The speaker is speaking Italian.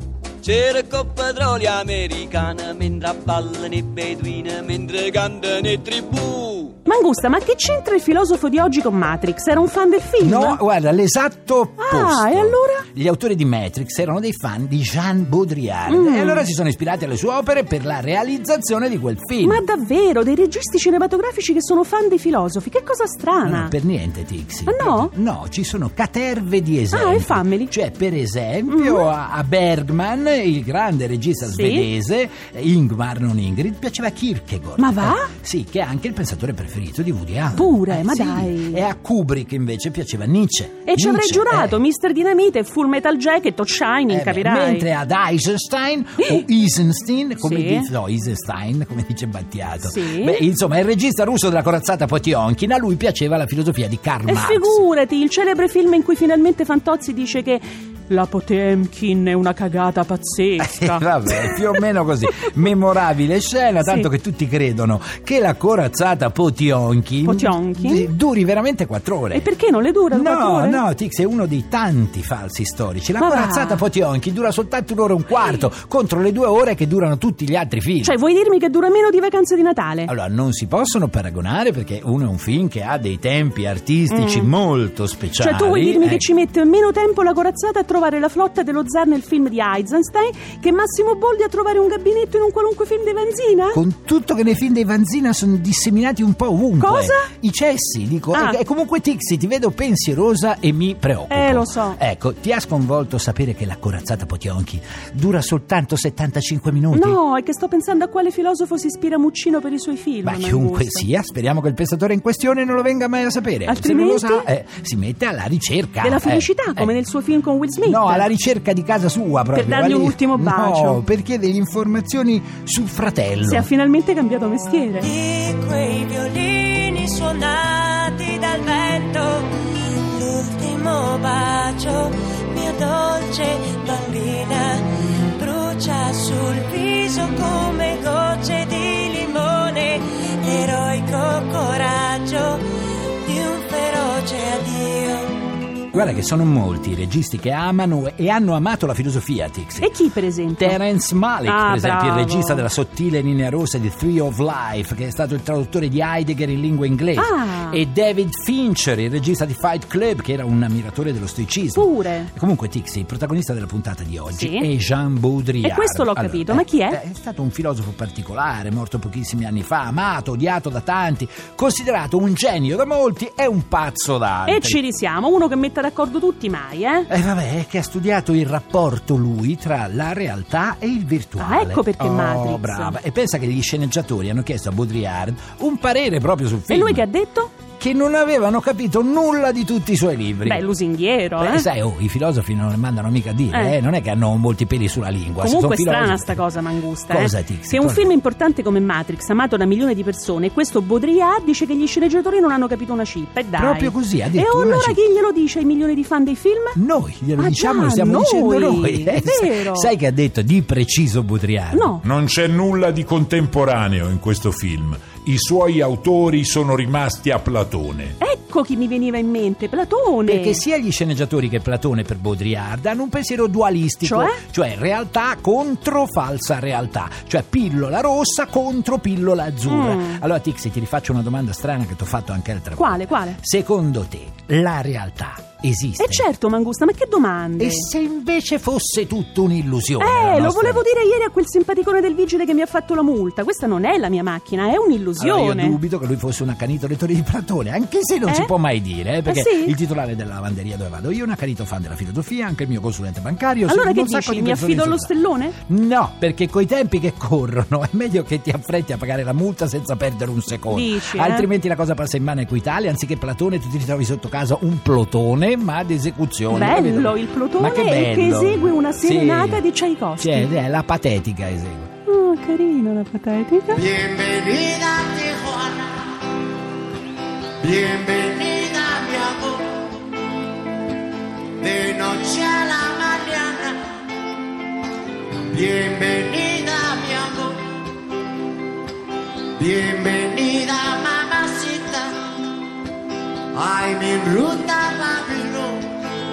cerco petrolio americano, mentre ballano i beduini, mentre cantano i tribù. Mangusta, ma che c'entra il filosofo di oggi con Matrix? Era un fan del film? No, guarda, l'esatto Ah, opposto. e allora? Gli autori di Matrix erano dei fan di Jean Baudrillard Mm. e allora si sono ispirati alle sue opere per la realizzazione di quel film. Ma davvero, dei registi cinematografici che sono fan dei filosofi? Che cosa strana! No, Ah, per niente, Tixi. Ah, no? No, ci sono caterve di esempi. Ah, e fammeli. Cioè, per esempio, Mhm. a a Bergman, il grande regista Sì. svedese, eh, Ingmar, non Ingrid, piaceva Kierkegaard. Ma va? Eh, sì, che è anche il pensatore preferito di Woody Allen. Eh, Pure, ma sì. dai. E a Kubrick invece piaceva Nietzsche. E ci avrei Nietzsche, giurato, eh. Mr. Dinamite, Full Metal Jacket o Shining, Eh beh, capirai? Eh. mentre ad Eisenstein o Eisenstein, come Sì. dice no, Eisenstein, come dice Battiato. Sì. Beh, insomma, il regista russo della corazzata Potionkin, a lui piaceva la filosofia di Karl E Marx. figurati, il celebre film in cui finalmente Fantozzi dice che la Potemkin è una cagata Eh, pazzesca. Vabbè, più o meno così. Memorabile scena, tanto Sì. che tutti credono che la corazzata Potionkin, Potionkin? di- duri veramente quattro ore. E perché non le dura? quattro No, ore? no, Tix è uno dei tanti falsi storici. La Ma va. corazzata Potionkin dura soltanto un'ora e un quarto contro le due ore che durano tutti gli altri film. Cioè, vuoi dirmi che dura meno di vacanze di Natale? Allora, non si possono paragonare perché uno è un film che ha dei tempi artistici Mm. molto speciali. Cioè, tu vuoi dirmi che ecco. ci mette meno tempo la corazzata a trovare la flotta dello zar nel film di Eisenstein che Massimo Boldi a trovare un gabinetto in un qualunque film di Vanzina? Con tutto che nei film dei Vanzina sono disseminati un po' ovunque. Cosa? I cessi, dico. Ah. E, e comunque, Tixi, ti vedo pensierosa e mi preoccupo. Eh, lo so. Ecco, ti ha sconvolto sapere che la corazzata Potionchi dura soltanto 75 minuti? No, è che sto pensando a quale filosofo si ispira Muccino per i suoi film. Ma Mangusta. chiunque sia, speriamo che il pensatore in questione non lo venga mai a sapere. Altrimenti? Se non lo sa, eh, si mette alla ricerca. Della eh, felicità, come eh. nel suo film con Will Smith. No, alla ricerca di casa sua proprio. dargli un lì. ultimo bacio. No, perché delle informazioni sul fratello. Si è finalmente cambiato mestiere. di quei violini suonati dal vento. L'ultimo bacio, mia dolce bambina, brucia sul viso come gocce di limone. L'eroico coraggio di un feroce addio. Guarda che sono molti i registi che amano e hanno amato la filosofia, Tixi. E chi, per esempio? Terence Malick, Ah, per esempio, bravo. il regista della sottile linea rossa di Three of Life, che è stato il traduttore di Heidegger in lingua inglese. Ah. E David Fincher, il regista di Fight Club, che era un ammiratore dello stoicismo. Pure. Comunque, Tixi, il protagonista della puntata di oggi Uh. Sì. è Jean Baudrillard. eh, E questo l'ho capito, ma chi è? È stato un filosofo particolare, morto pochissimi anni fa, amato, odiato da tanti, considerato un genio da molti e un pazzo da altri. E ci risiamo, uno che metta d'accordo tutti mai, eh? E vabbè, che ha studiato il rapporto lui tra la realtà e il virtuale. Ah, ecco perché oh, Matrix. brava. E pensa che gli sceneggiatori hanno chiesto a Baudrillard un parere proprio sul E film. lui che ha detto? che non avevano capito nulla di tutti i suoi libri. Beh, lusinghiero, Beh, eh? sai, oh, i filosofi non le mandano mica a dire, Eh. eh, non è che hanno molti peli sulla lingua. se Comunque è sono strana filosofi- sta cosa, Mangusta. Cosa, eh? Tixi, Che un cosa? film importante come Matrix, amato da milioni di persone, questo Baudrillard dice che gli sceneggiatori non hanno capito una cippa, e dai. Proprio così, E addirittura allora ci- chi glielo dice ai milioni di fan dei film? Noi glielo Ah, diciamo, già, lo stiamo noi, dicendo noi. è sai- vero. Sai che ha detto di preciso Baudrillard? No. Non c'è nulla di contemporaneo in questo film. I suoi autori sono rimasti a Platone. Ecco chi mi veniva in mente, Platone. Perché sia gli sceneggiatori che Platone per Baudrillard hanno un pensiero dualistico, Cioè? realtà contro falsa realtà, cioè pillola rossa contro pillola azzurra. Mm. Allora Tixi ti rifaccio una domanda strana che ti ho fatto anche l'altra volta. Quale, quale? Secondo te la realtà esiste? E certo, Mangusta, ma che domande? E se invece fosse tutta un'illusione? la Eh, lo nostra- volevo dire ieri a quel simpaticone del vigile che mi ha fatto la multa. Questa non è la mia macchina, è un'illusione. Allora, io dubito che lui fosse un accanito lettore di Platone, anche se non Eh? si può mai dire, eh, perché Eh sì? il titolare della lavanderia dove vado io è un accanito fan della filosofia, anche il mio consulente bancario. Allora che seguo un sacco dici? Mi di persone affido allo sopra. stellone? No, perché coi tempi che corrono è meglio che ti affretti a pagare la multa senza perdere un secondo. Dici, eh? Altrimenti la cosa passa in mano a Equitalia, anziché Platone tu ti ritrovi sotto casa un plotone, ma ad esecuzione. Bello, capito? il plotone Ma che è il che bello. esegue una Sì. serenata di Tchaikovsky. Cioè, è la patetica esegue. Oh, carina la patetica. Bienvenida a Tijuana, bienvenida mi amor, de noche a la mañana, bienvenida mi amor, bienvenida mamacita, ay mi ruta Babilón.